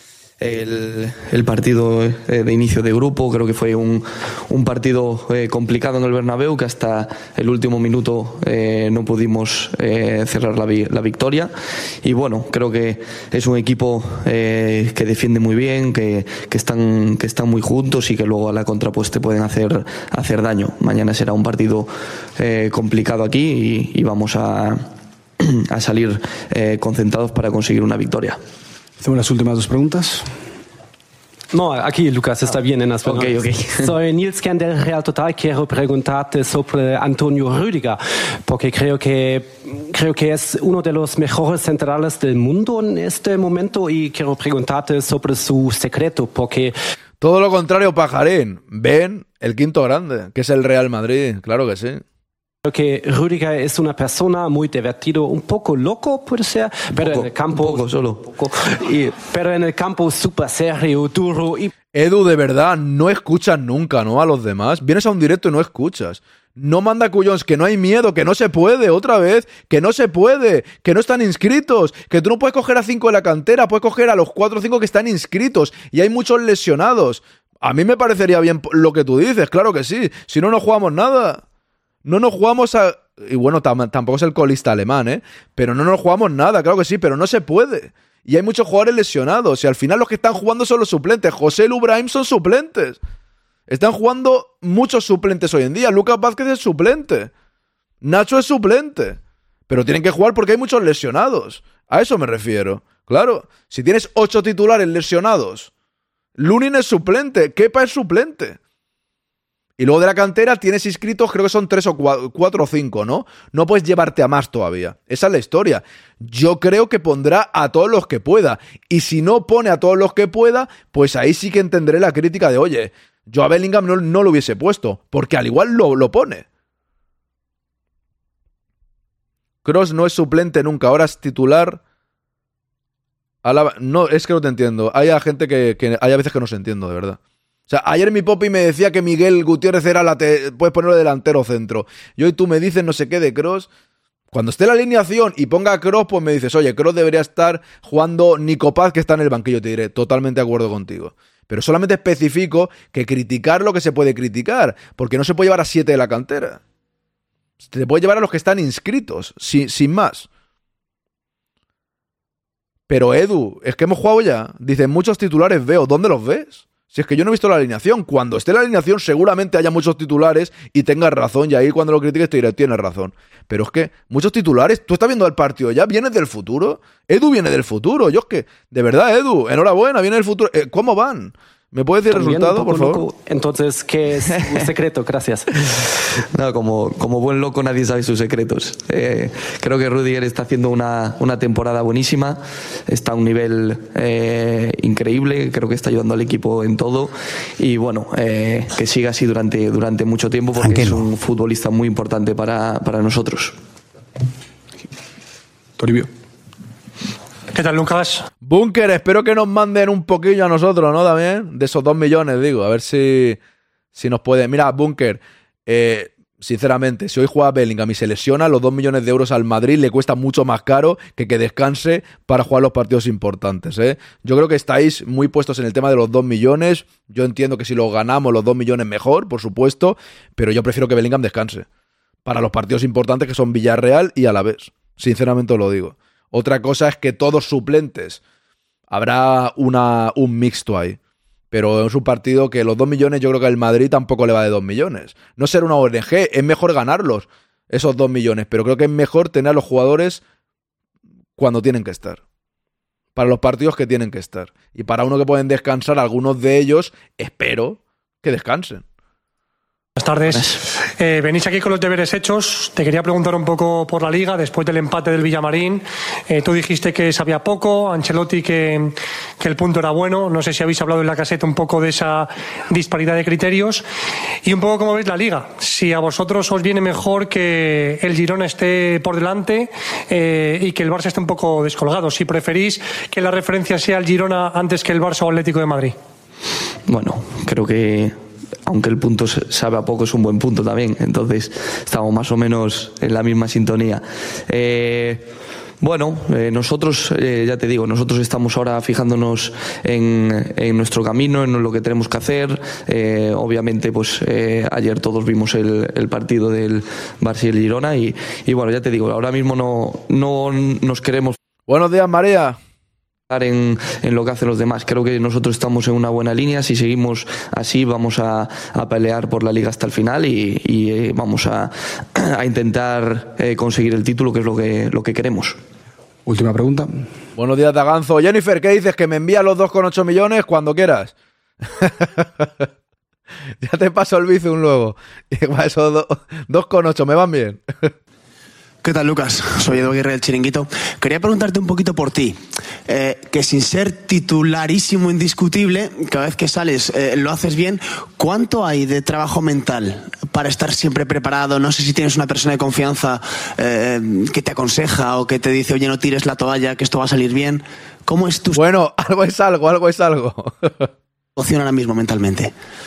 el, el, partido eh, de inicio de grupo. Creo que fue un, un partido eh, complicado en el Bernabéu, que hasta el último minuto eh, no pudimos cerrar la, la, victoria. Y bueno, creo que es un equipo que defiende muy bien, que, que, están, que están muy juntos y que luego a la contrapuesta pueden hacer, hacer daño. Mañana será un partido complicado aquí y, y vamos a, a salir concentrados para conseguir una victoria. Hacemos las últimas dos preguntas. No, aquí Lucas está bien en las okay, okay. Soy Nils Kern del Real Total. Quiero preguntarte sobre Antonio Rüdiger, porque creo que, creo que es uno de los mejores centrales del mundo en este momento y quiero preguntarte sobre su secreto, porque... Todo lo contrario, Pajarín. Ven el quinto grande, que es el Real Madrid, claro que sí. Creo que Rüdiger es una persona muy divertido, un poco loco puede ser, pero poco, en el campo un poco solo. Poco, y, pero en el campo súper serio, duro y Edu, de verdad, no escuchas nunca, ¿no? A los demás. Vienes a un directo y no escuchas. No manda cuyons, que no hay miedo, que no se puede, otra vez, que no se puede, que no están inscritos, que tú no puedes coger a cinco de la cantera, puedes coger a los cuatro o cinco que están inscritos y hay muchos lesionados. A mí me parecería bien lo que tú dices, claro que sí. Si no, no jugamos nada. No nos jugamos a. Y bueno, tam tampoco es el colista alemán, ¿eh? Pero no nos jugamos nada, claro que sí, pero no se puede. Y hay muchos jugadores lesionados. Y al final los que están jugando son los suplentes. José Lubraim son suplentes. Están jugando muchos suplentes hoy en día. Lucas Vázquez es suplente. Nacho es suplente. Pero tienen que jugar porque hay muchos lesionados. A eso me refiero. Claro, si tienes ocho titulares lesionados, Lunin es suplente, Kepa es suplente. Y luego de la cantera tienes inscritos, creo que son tres o cuatro, o cinco, ¿no? No puedes llevarte a más todavía. Esa es la historia. Yo creo que pondrá a todos los que pueda. Y si no pone a todos los que pueda, pues ahí sí que entenderé la crítica de, oye, yo a Bellingham no, lo hubiese puesto, porque al igual lo, lo pone. Cross no es suplente nunca, ahora es titular. La... No, es que no te entiendo. Hay gente que, que hay a veces que no se entiendo, de verdad. O sea, ayer mi popi me decía que Miguel Gutiérrez era la... Te... Puedes ponerlo delantero centro. Y hoy tú me dices no sé qué de Cross. Cuando esté la alineación y ponga Cross, pues me dices, oye, Cross debería estar jugando Nico Paz, que está en el banquillo. Te diré, totalmente de acuerdo contigo. Pero solamente especifico que criticar lo que se puede criticar. Porque no se puede llevar a siete de la cantera. Te puede llevar a los que están inscritos, sin, sin más. Pero Edu, es que hemos jugado ya. Dicen muchos titulares veo. ¿Dónde los ves? Si es que yo no he visto la alineación. Cuando esté la alineación, seguramente haya muchos titulares y tengas razón. Y ahí cuando lo critiques te diré, tienes razón. Pero es que muchos titulares, tú estás viendo el partido ya, vienes del futuro. Edu viene del futuro. Yo es que, de verdad, Edu, enhorabuena, viene del futuro. Eh, ¿Cómo van? ¿Me puede decir el resultado, por favor? Loco. Entonces, ¿qué es un secreto? Gracias. no, como, como buen loco nadie sabe sus secretos. Eh, creo que Rudiger está haciendo una, una, temporada buenísima, está a un nivel eh, increíble, creo que está ayudando al equipo en todo y bueno, eh, que siga así durante, durante mucho tiempo porque Tranquilo. es un futbolista muy importante para, para nosotros. Toribio. ¿Qué tal, Lucas? Búnker, espero que nos manden un poquillo a nosotros, ¿no? También, de esos dos millones, digo, a ver si, si nos puede. Mira, Búnker, eh, sinceramente, si hoy juega Bellingham y se lesiona, los dos millones de euros al Madrid le cuesta mucho más caro que que descanse para jugar los partidos importantes, ¿eh? Yo creo que estáis muy puestos en el tema de los dos millones. Yo entiendo que si lo ganamos, los dos millones mejor, por supuesto, pero yo prefiero que Bellingham descanse para los partidos importantes que son Villarreal y Alavés. Sinceramente os lo digo. Otra cosa es que todos suplentes. Habrá una, un mixto ahí. Pero es un partido que los 2 millones yo creo que al Madrid tampoco le va de 2 millones. No ser una ONG, es mejor ganarlos, esos 2 millones. Pero creo que es mejor tener a los jugadores cuando tienen que estar. Para los partidos que tienen que estar. Y para uno que pueden descansar, algunos de ellos, espero que descansen. Buenas tardes. Eh, venís aquí con los deberes hechos. Te quería preguntar un poco por la liga después del empate del Villamarín. Eh, tú dijiste que sabía poco, Ancelotti que, que, el punto era bueno. No sé si habéis hablado en la caseta un poco de esa disparidad de criterios y un poco cómo veis la liga. Si a vosotros os viene mejor que el Girona esté por delante eh, y que el Barça esté un poco descolgado. Si preferís que la referencia sea el Girona antes que el Barça o Atlético de Madrid. Bueno, creo que aunque el punto sabe a poco, es un buen punto también. Entonces, estamos más o menos en la misma sintonía. Eh, bueno, eh, nosotros, eh, ya te digo, nosotros estamos ahora fijándonos en, en nuestro camino, en lo que tenemos que hacer. Eh, obviamente, pues ayer todos vimos el, partido del Barça y Girona y, y, bueno, ya te digo, ahora mismo no, no nos queremos. Buenos días, María. En, en, lo que hacen los demás. Creo que nosotros estamos en una buena línea. Si seguimos así, vamos a, a pelear por la liga hasta el final y, y eh, vamos a, a intentar eh, conseguir el título, que es lo que, lo que queremos. Última pregunta. Buenos días, Daganzo. Jennifer, ¿qué dices? Que me envía los 2,8 millones cuando quieras. ya te paso el bizum luego. Esos 2,8 me van bien. ¿Qué tal, Lucas? Soy Edu Aguirre del Chiringuito. Quería preguntarte un poquito por ti. Eh, que sin ser titularísimo indiscutible, cada vez que sales eh, lo haces bien. ¿Cuánto hay de trabajo mental para estar siempre preparado? No sé si tienes una persona de confianza eh, que te aconseja o que te dice, oye, no tires la toalla, que esto va a salir bien. ¿Cómo es tu... Bueno, algo es algo, algo es algo. emoción ahora mismo mentalmente?